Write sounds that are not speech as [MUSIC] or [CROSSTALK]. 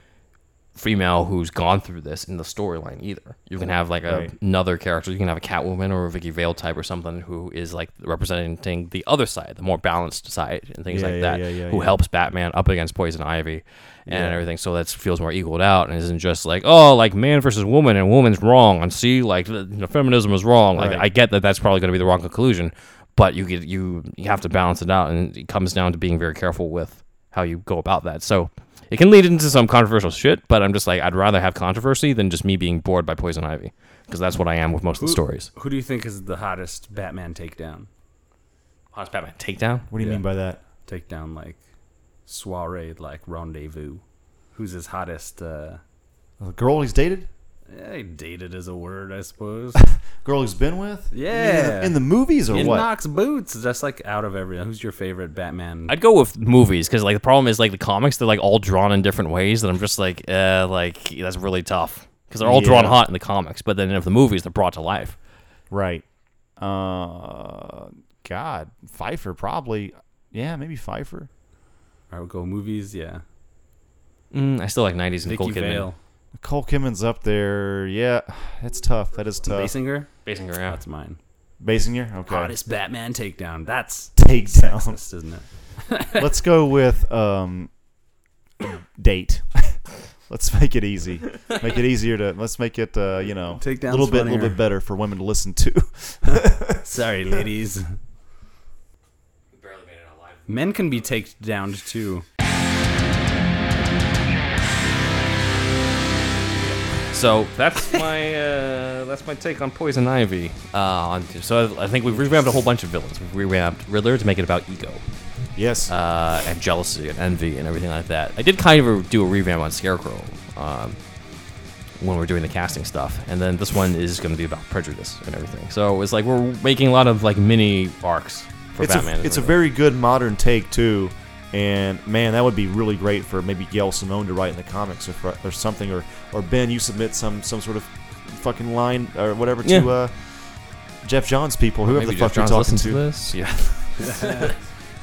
female who's gone through this in the storyline either. You can have like a, Right. another character. You can have a Catwoman or a Vicky Vale type or something who is like representing the other side, the more balanced side, and things Yeah, like yeah, that. yeah, yeah, who yeah. helps Batman up against Poison Ivy and everything, so that feels more equaled out and isn't just like oh like man versus woman and woman's wrong and see like the, you know, feminism is wrong. Like Right. I get that that's probably going to be the wrong conclusion, but you get you you have to balance it out, and it comes down to being very careful with how you go about that. So it can lead into some controversial shit, but I'm just like I'd rather have controversy than just me being bored by Poison Ivy because that's what I am with most of the stories. Who do you think is the hottest Batman takedown? Hottest Batman takedown. What do you Yeah. mean by that? Takedown like soiree, like rendezvous. Who's his hottest? Uh, The girl he's dated, eh, dated is a word, I [LAUGHS] suppose. girl he's been with. Yeah. In the, in the movies or It what? knocks boots just like out of everything. Who's your favorite Batman? I'd go with movies because like the problem is like the comics they're like all drawn in different ways that I'm just like uh like that's really tough because they're all drawn Yeah. hot in the comics, but then if the movies they're brought to life. Right. Uh, God, Pfeiffer probably. Yeah, maybe Pfeiffer. I would go movies. Yeah, Mm, I still like '90s Nicole Vicky Kidman. Vale, Cole Kimmon's up there. Yeah, [SIGHS] that's tough. That is tough. Basinger. Basing her out. That's mine. Basinger. Okay. Hottest Batman takedown. That's Take down. sexist, isn't it? [LAUGHS] Let's go with um, date. [LAUGHS] let's make it easy. Make it easier to. Let's make it uh, you know Take a down. little bit, a little bit better for women to listen to. [LAUGHS] Sorry, ladies. Men can be takedowned too. So that's [LAUGHS] my uh, that's my take on Poison Ivy. Uh, on so I think we've revamped a whole bunch of villains. We've revamped Riddler to make it about ego yes. uh, and jealousy and envy and everything like that. I did kind of do a revamp on Scarecrow um, when we we're doing the casting stuff, and then this one is going to be about prejudice and everything. So it's like we're making a lot of like mini arcs for it's Batman. a it's a very good modern take too, and man, that would be really great for maybe Gail Simone to write in the comics or, for, or something, or or Ben, you submit some some sort of fucking line or whatever to Yeah. uh, Jeff Johns people, whoever Maybe the Jeff fuck you're Johns talking listens to. this. Yeah. [LAUGHS]